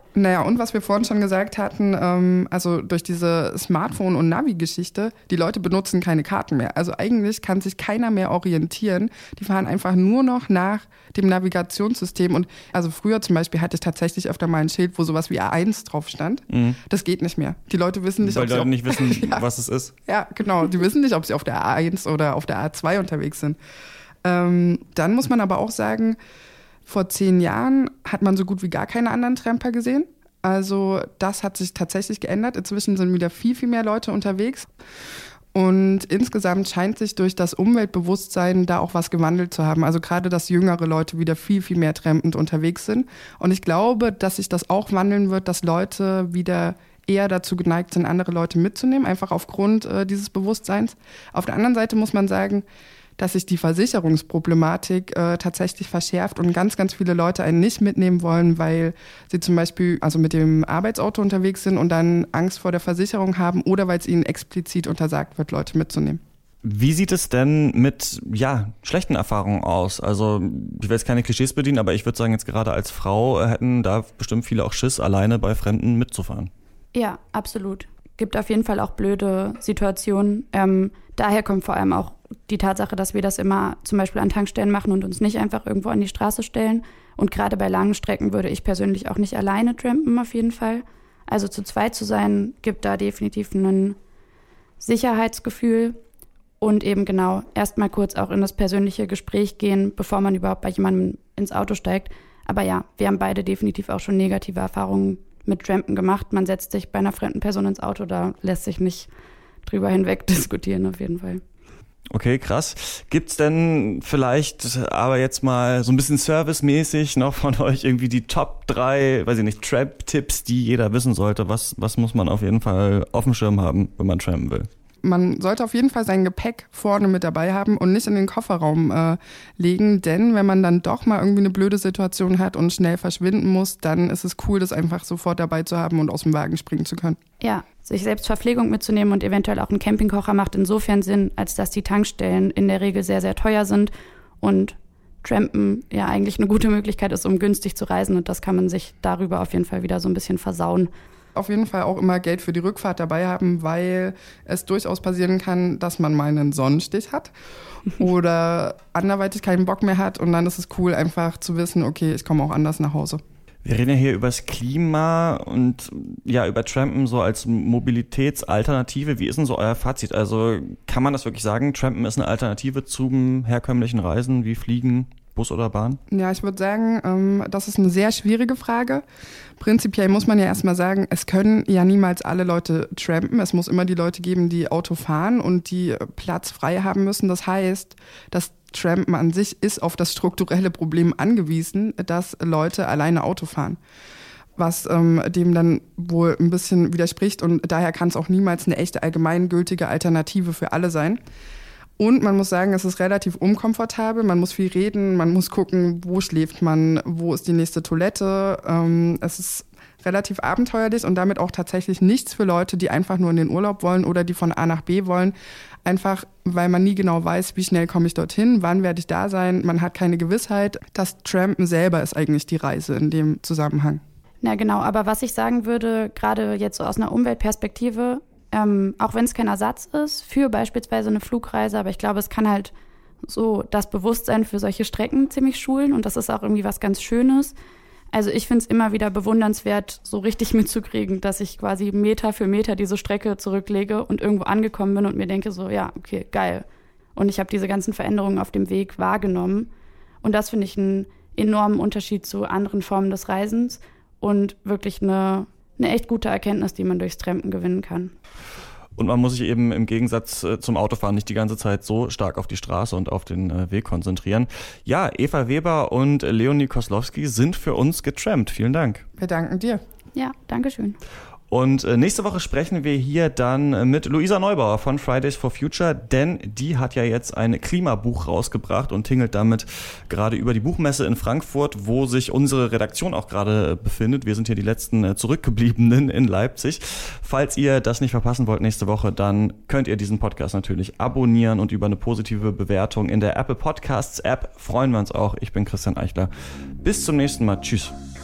Naja, und was wir vorhin schon gesagt hatten, ähm, also durch diese Smartphone- und Navi-Geschichte, die Leute benutzen keine Karten mehr. Also eigentlich kann sich keiner mehr orientieren. Die fahren einfach nur noch nach dem Navigationssystem. Und also früher zum Beispiel hatte ich tatsächlich öfter mal ein Schild, wo sowas wie A1 drauf stand. Mhm. Das geht nicht mehr. Die Leute wissen nicht, Weil ob sie Leute nicht wissen, ja. was es ist. Ja, genau. Die wissen nicht, ob sie auf der A1 oder auf der A2 unterwegs sind. Ähm, dann muss man aber auch sagen, vor zehn Jahren hat man so gut wie gar keine anderen Tramper gesehen. Also das hat sich tatsächlich geändert. Inzwischen sind wieder viel, viel mehr Leute unterwegs. Und insgesamt scheint sich durch das Umweltbewusstsein da auch was gewandelt zu haben. Also gerade, dass jüngere Leute wieder viel, viel mehr trampend unterwegs sind. Und ich glaube, dass sich das auch wandeln wird, dass Leute wieder eher dazu geneigt sind, andere Leute mitzunehmen, einfach aufgrund äh, dieses Bewusstseins. Auf der anderen Seite muss man sagen, dass sich die Versicherungsproblematik äh, tatsächlich verschärft und ganz, ganz viele Leute einen nicht mitnehmen wollen, weil sie zum Beispiel also mit dem Arbeitsauto unterwegs sind und dann Angst vor der Versicherung haben oder weil es ihnen explizit untersagt wird, Leute mitzunehmen. Wie sieht es denn mit ja, schlechten Erfahrungen aus? Also, ich will jetzt keine Klischees bedienen, aber ich würde sagen, jetzt gerade als Frau hätten da bestimmt viele auch Schiss, alleine bei Fremden mitzufahren. Ja, absolut. Gibt auf jeden Fall auch blöde Situationen. Ähm, daher kommt vor allem auch die Tatsache, dass wir das immer zum Beispiel an Tankstellen machen und uns nicht einfach irgendwo an die Straße stellen. Und gerade bei langen Strecken würde ich persönlich auch nicht alleine trampen, auf jeden Fall. Also zu zweit zu sein, gibt da definitiv ein Sicherheitsgefühl und eben genau erstmal kurz auch in das persönliche Gespräch gehen, bevor man überhaupt bei jemandem ins Auto steigt. Aber ja, wir haben beide definitiv auch schon negative Erfahrungen mit Trampen gemacht. Man setzt sich bei einer fremden Person ins Auto, da lässt sich nicht drüber hinweg diskutieren, auf jeden Fall. Okay, krass. Gibt's denn vielleicht aber jetzt mal so ein bisschen servicemäßig noch von euch irgendwie die Top 3, weiß ich nicht, Trap-Tipps, die jeder wissen sollte? Was, was muss man auf jeden Fall auf dem Schirm haben, wenn man trampen will? Man sollte auf jeden Fall sein Gepäck vorne mit dabei haben und nicht in den Kofferraum äh, legen, denn wenn man dann doch mal irgendwie eine blöde Situation hat und schnell verschwinden muss, dann ist es cool, das einfach sofort dabei zu haben und aus dem Wagen springen zu können. Ja, sich selbst Verpflegung mitzunehmen und eventuell auch einen Campingkocher macht insofern Sinn, als dass die Tankstellen in der Regel sehr, sehr teuer sind und Trampen ja eigentlich eine gute Möglichkeit ist, um günstig zu reisen und das kann man sich darüber auf jeden Fall wieder so ein bisschen versauen auf jeden Fall auch immer Geld für die Rückfahrt dabei haben, weil es durchaus passieren kann, dass man mal einen Sonnenstich hat oder anderweitig keinen Bock mehr hat und dann ist es cool, einfach zu wissen, okay, ich komme auch anders nach Hause. Wir reden ja hier über das Klima und ja, über Trampen so als Mobilitätsalternative. Wie ist denn so euer Fazit? Also kann man das wirklich sagen, Trampen ist eine Alternative zum herkömmlichen Reisen wie Fliegen? Bus oder Bahn? Ja, ich würde sagen, ähm, das ist eine sehr schwierige Frage. Prinzipiell muss man ja erstmal sagen, es können ja niemals alle Leute trampen. Es muss immer die Leute geben, die Auto fahren und die Platz frei haben müssen. Das heißt, das Trampen an sich ist auf das strukturelle Problem angewiesen, dass Leute alleine Auto fahren was ähm, dem dann wohl ein bisschen widerspricht und daher kann es auch niemals eine echte allgemeingültige Alternative für alle sein. Und man muss sagen, es ist relativ unkomfortabel. Man muss viel reden, man muss gucken, wo schläft man, wo ist die nächste Toilette. Ähm, es ist relativ abenteuerlich und damit auch tatsächlich nichts für Leute, die einfach nur in den Urlaub wollen oder die von A nach B wollen. Einfach, weil man nie genau weiß, wie schnell komme ich dorthin, wann werde ich da sein. Man hat keine Gewissheit. Das Trampen selber ist eigentlich die Reise in dem Zusammenhang. Na genau, aber was ich sagen würde, gerade jetzt so aus einer Umweltperspektive, ähm, auch wenn es kein Ersatz ist für beispielsweise eine Flugreise, aber ich glaube, es kann halt so das Bewusstsein für solche Strecken ziemlich schulen und das ist auch irgendwie was ganz Schönes. Also ich finde es immer wieder bewundernswert, so richtig mitzukriegen, dass ich quasi Meter für Meter diese Strecke zurücklege und irgendwo angekommen bin und mir denke so, ja, okay, geil. Und ich habe diese ganzen Veränderungen auf dem Weg wahrgenommen. Und das finde ich einen enormen Unterschied zu anderen Formen des Reisens und wirklich eine eine echt gute Erkenntnis, die man durchs Trampen gewinnen kann. Und man muss sich eben im Gegensatz äh, zum Autofahren nicht die ganze Zeit so stark auf die Straße und auf den äh, Weg konzentrieren. Ja, Eva Weber und Leonie Koslowski sind für uns getrampt. Vielen Dank. Wir danken dir. Ja, danke schön. Und äh, nächste Woche sprechen wir hier dann mit Luisa Neubauer von Fridays for Future, denn die hat ja jetzt ein Klimabuch rausgebracht und tingelt damit gerade über die Buchmesse in Frankfurt, wo sich unsere Redaktion auch gerade äh, befindet. Wir sind hier die letzten äh, Zurückgebliebenen in Leipzig. Falls ihr das nicht verpassen wollt nächste Woche, dann könnt ihr diesen Podcast natürlich abonnieren und über eine positive Bewertung in der Apple Podcasts App freuen wir uns auch. Ich bin Christian Eichler. Bis zum nächsten Mal. Tschüss.